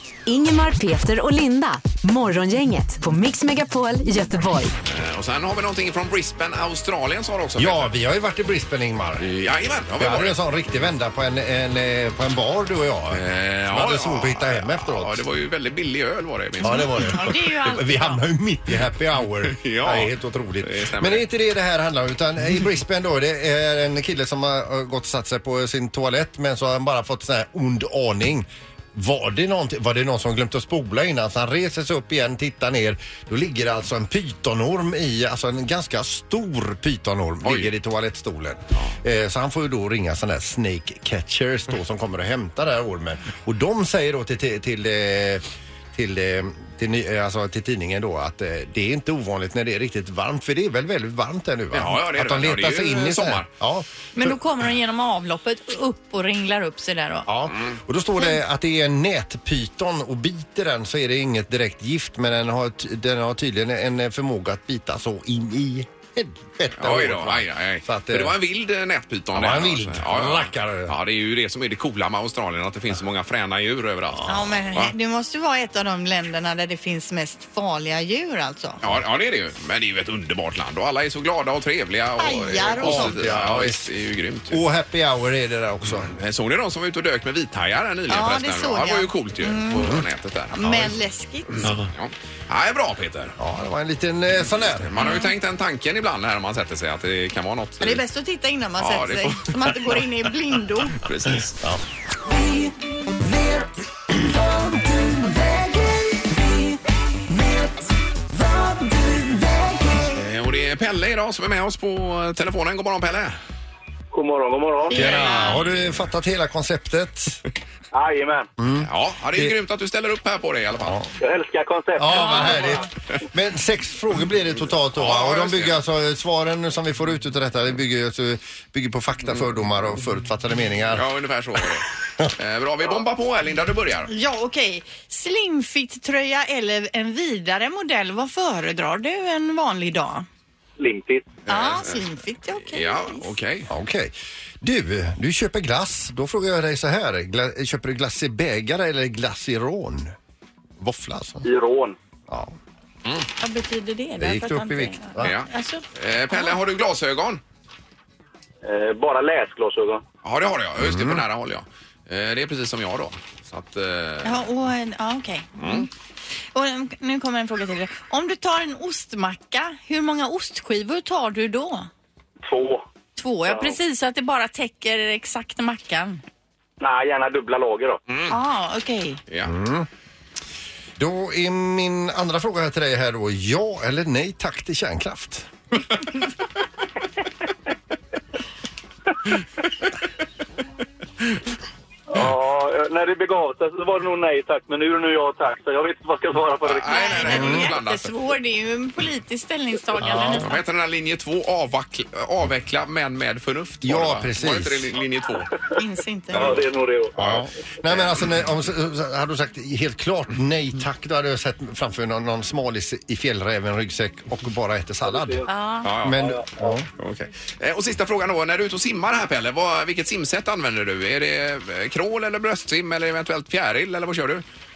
Ingemar, Peter och Linda. Morgongänget på Mix Megapol Göteborg. Eh, Och sen har vi någonting från Brisbane, Australien sa du också. Eh, Ja, vi har ju varit i Brisbane, Ingmar. Jajamän, det har vi Vi hade en varit. sån riktig vända på en, en, eh, på en bar, du och jag. Eh, som hade svårt att hitta hem efteråt. Ja, det var ju väldigt billig öl var det. minns Ja, jag. det var det. Ja, det är ju allt. Vi hamnar ju mitt i happy hour. Ja. det är helt otroligt. Det stämmer. Men det är inte det det här handlar om. Utan I Brisbane då, det är en kille som har gått och satt sig på sin toalett men så har han bara fått sån här ond aning. Var det, någon, var det någon som glömt att spola innan? Så han reser sig upp igen, tittar ner. Då ligger det alltså en pytonorm i, alltså en ganska stor pytonorm Oj. ligger i toalettstolen. Eh, så han får ju då ringa sådana här snake catchers Mm. då som kommer och hämtar den här ormen. Och de säger då till, till, till eh, till, eh, till, ny- eh, alltså till tidningen då att eh, det är inte ovanligt när det är riktigt varmt för det är väl väldigt varmt där nu va? Ja, ja, det är att det de väl. Ja, letar det är sig ju in i så här- sommar. Ja. Men då kommer de genom avloppet upp och ringlar upp sig där då. Ja, Mm. och då står det att det är en nätpyton och biter den så är det inget direkt gift men den har, ty- den har tydligen en förmåga att bita så in i helvete. Oj då, hårt, va? aj, aj. Så att, För det eh, var en vild eh, nätpyton. var där, en alltså. vild. Ja, ja. Rackare. ja, det är ju det som är det coola med Australien, att det finns så många fräna djur överallt. Ja, Va? men det måste ju vara ett av de länderna där det finns mest farliga djur alltså. Ja, ja, det är det ju. Men det är ju ett underbart land och alla är så glada och trevliga. Och, Hajar och positiva. sånt. Ja, visst, det är ju grymt. ju. eh, Och happy hour är det där också. Eh, Såg ni de som var ute och dök med vithajar här nyligen Ja, det förresten? såg ja, det var jag. Mm. ju coolt ju på nätet där. Ja, Men läskigt. ja. Nej, bra Peter. Ja, det var en liten eh, sån där. Man har ju tänkt den tanken ibland här om man sätter sig att det kan vara något. Men Mm. det är bäst att titta innan man Ja, det sätter sig. får- Så man inte går in i blindo. Precis. Eh, Och det är Pelle idag som är med oss på eh, telefonen. God morgon Pelle! God morgon, god morgon. Ja, Eh, har du fattat hela konceptet? Jajamän. Mm. Ja, ja, det är grymt att du ställer upp här på det i alla fall. Jag älskar konceptet. Ja, vad härligt. Men sex frågor blir det totalt då. Ja, va? och de just bygger det. alltså, svaren som vi får ut utav detta, det bygger, alltså, bygger på fakta, fördomar och förutfattade meningar. Ja, ungefär så var det. Eh, Bra, vi bombar på här Linda, du börjar. Ja, okej. Slimfit-tröja eller en vidare modell, vad föredrar du en vanlig dag? Limpigt. Ja, slimfit, ja, okej. Eh, Ja, okej. Ja, Okej. Du, du köper glass. Då frågar jag dig så här. Gla- köper du glass i bägare eller glass i rån? Våffla alltså. i rån. Ja, Vad betyder det? det gick Därför du att upp i han- vikt. Va? Ja. Alltså, Eh, Pelle, har du glasögon? Eh, bara läsglasögon. Ja, det har jag. Just det, på nära håll ja. Eh, Det är precis som jag då. Så att, eh, ja, och en, ja okej. Mm. Och en- nu kommer en fråga till dig. Om du tar en ostmacka, hur många ostskivor tar du då? Två. Två, ja, Ja. precis. Så att det bara täcker exakt mackan. Nej, gärna dubbla lager då. Mm. Ja, ah, okej. ja. Då är min andra fråga här till dig här då. Ja eller nej tack till kärnkraft? Ja, eh, när det begav sig så var det nog nej tack, men nu är det nu ja tack. Så jag vet inte vad jag ska svara på det. Nej, nej, nej. Det det är är blandat. jättesvår. Det är ju en politisk ställningstagande Vad nästan. heter den här linje 2? Avveckla, avveckla men med förnuft. var Ja, det, va? precis. Var det inte det linje 2? Minns inte. Ja, det är nog det. Ja. Nej men alltså nej, om, så- så- hade du sagt helt klart nej tack då hade jag sett framför någon, någon smalis i fjällräven ryggsäck och bara äter sallad. Ja, ja. Men ja. Okej. Eh, Och sista frågan då. När du är ute och simmar här Pelle, vad, vilket simsätt använder du? Är det eh, crawl eller bröstsim eller eventuellt fjäril eller vad kör du? Eh,